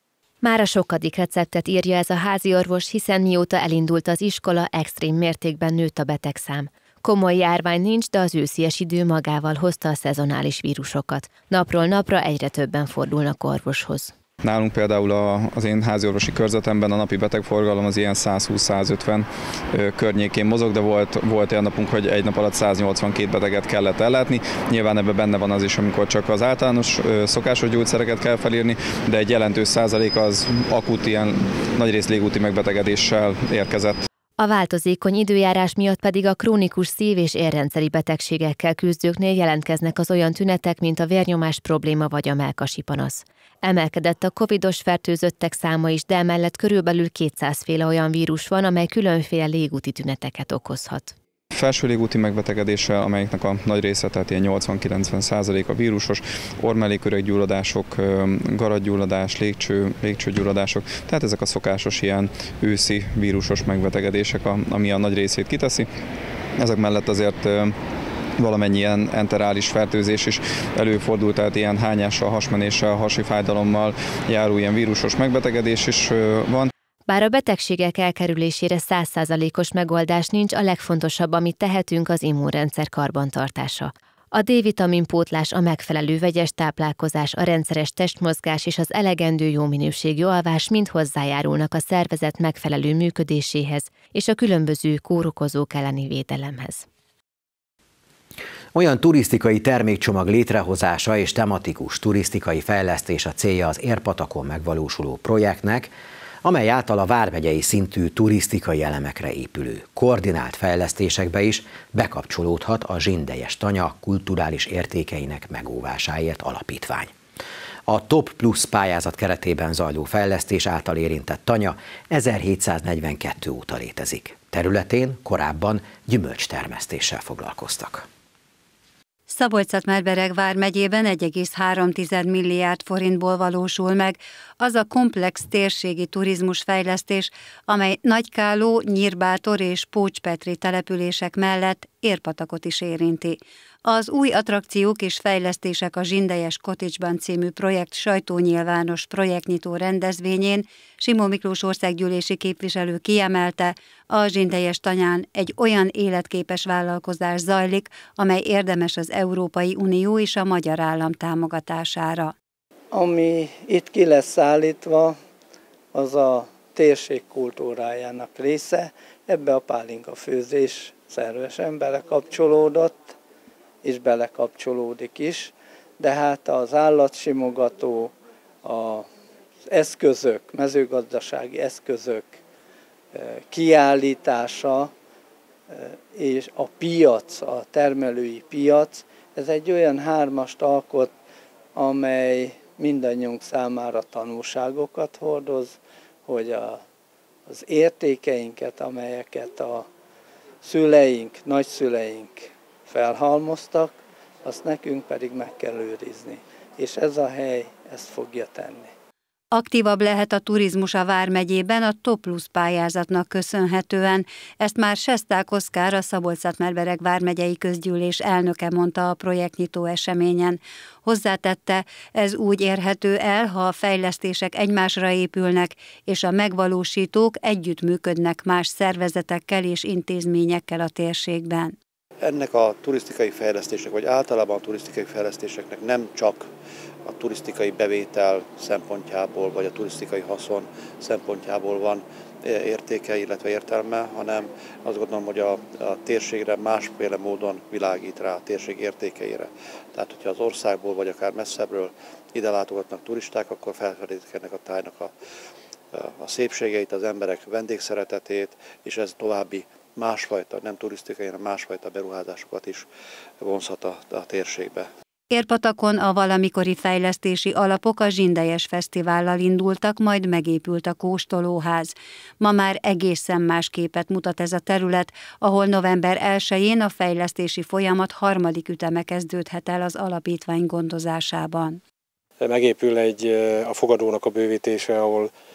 Már a sokadik receptet írja ez a házi orvos, hiszen mióta elindult az iskola, extrém mértékben nőtt a betegszám. Komoly járvány nincs, de az őszies idő magával hozta a szezonális vírusokat. Napról napra egyre többen fordulnak orvoshoz. Nálunk például az én háziorvosi körzetemben a napi betegforgalom az ilyen 120-150 környékén mozog, de volt, volt olyan napunk, hogy egy nap alatt 182 beteget kellett ellátni. Nyilván ebben benne van az is, amikor csak az általános szokásos gyógyszereket kell felírni, de egy jelentős százalék az akut ilyen nagyrészt légúti megbetegedéssel érkezett. A változékony időjárás miatt pedig a krónikus szív- és érrendszeri betegségekkel küzdőknél jelentkeznek az olyan tünetek, mint a vérnyomás probléma vagy a melkasi panasz. Emelkedett a covidos fertőzöttek száma is, de emellett körülbelül 200 féle olyan vírus van, amely különféle légúti tüneteket okozhat. Felső légúti megbetegedése, amelyeknek a nagy része, tehát ilyen 80-90 százalék a vírusos, ormelléküreggyulladások, garadgyulladás, légcső, légcsőgyulladások, tehát ezek a szokásos ilyen őszi vírusos megbetegedések, ami a nagy részét kiteszi. Ezek mellett azért valamennyi ilyen enterális fertőzés is előfordult, tehát ilyen hányással, hasmenéssel, hasi fájdalommal járó ilyen vírusos megbetegedés is van. Bár a betegségek elkerülésére százszázalékos megoldás nincs, a legfontosabb, amit tehetünk, az immunrendszer karbantartása. A D-vitamin pótlás, a megfelelő vegyes táplálkozás, a rendszeres testmozgás és az elegendő jó minőségű alvás mind hozzájárulnak a szervezet megfelelő működéséhez és a különböző kórokozók elleni védelemhez. Olyan turisztikai termékcsomag létrehozása és tematikus turisztikai fejlesztés a célja az Érpatakon megvalósuló projektnek, amely által a vármegyei szintű turisztikai elemekre épülő koordinált fejlesztésekbe is bekapcsolódhat a zsindejes tanya kulturális értékeinek megóvásáért alapítvány. A Top Plus pályázat keretében zajló fejlesztés által érintett tanya 1742 óta létezik. Területén korábban gyümölcstermesztéssel foglalkoztak szabolcs merbereg vármegyében 1,3 milliárd forintból valósul meg az a komplex térségi turizmus fejlesztés, amely Nagykáló, Nyírbátor és Pócspetri települések mellett Érpatakot is érinti. Az új attrakciók és fejlesztések a Zsindejes Cottage-ban című projekt sajtónyilvános projektnyitó rendezvényén Simó Miklós országgyűlési képviselő kiemelte, a Zsindejes tanyán egy olyan életképes vállalkozás zajlik, amely érdemes az Európai Unió és a magyar állam támogatására. Ami itt ki lesz szállítva, az a térség kultúrájának része. Ebbe a pálinka főzés szervesen belekapcsolódott, és belekapcsolódik is, de hát az állatsimogató, az eszközök, mezőgazdasági eszközök eh, kiállítása eh, és a piac, a termelői piac, ez egy olyan hármast alkot, amely mindannyiunk számára tanulságokat hordoz, hogy a, az értékeinket, amelyeket a szüleink, nagyszüleink felhalmoztak, azt nekünk pedig meg kell őrizni. És ez a hely ezt fogja tenni. Aktívabb lehet a turizmus a Vármegyében a Top Plus pályázatnak köszönhetően. Ezt már Sesták Oszkár, a szabolcs merbereg Vármegyei Közgyűlés elnöke mondta a projektnyitó eseményen. Hozzátette, ez úgy érhető el, ha a fejlesztések egymásra épülnek, és a megvalósítók együttműködnek más szervezetekkel és intézményekkel a térségben. Ennek a turisztikai fejlesztések, vagy általában a turisztikai fejlesztéseknek nem csak a turisztikai bevétel szempontjából, vagy a turisztikai haszon szempontjából van e, értéke, illetve értelme, hanem azt gondolom, hogy a, a térségre másféle módon világít rá a térség értékeire. Tehát, hogyha az országból, vagy akár messzebbről ide látogatnak turisták, akkor felfedezhetik ennek a tájnak a, a szépségeit, az emberek vendégszeretetét, és ez további másfajta, nem turisztikai, hanem másfajta beruházásokat is vonzhat a, a térségbe. Érpatakon a valamikori fejlesztési alapok a Zsindejes Fesztivállal indultak, majd megépült a kóstolóház. Ma már egészen más képet mutat ez a terület, ahol november 1-én a fejlesztési folyamat harmadik üteme kezdődhet el az alapítvány gondozásában. Megépül egy a fogadónak a bővítése, ahol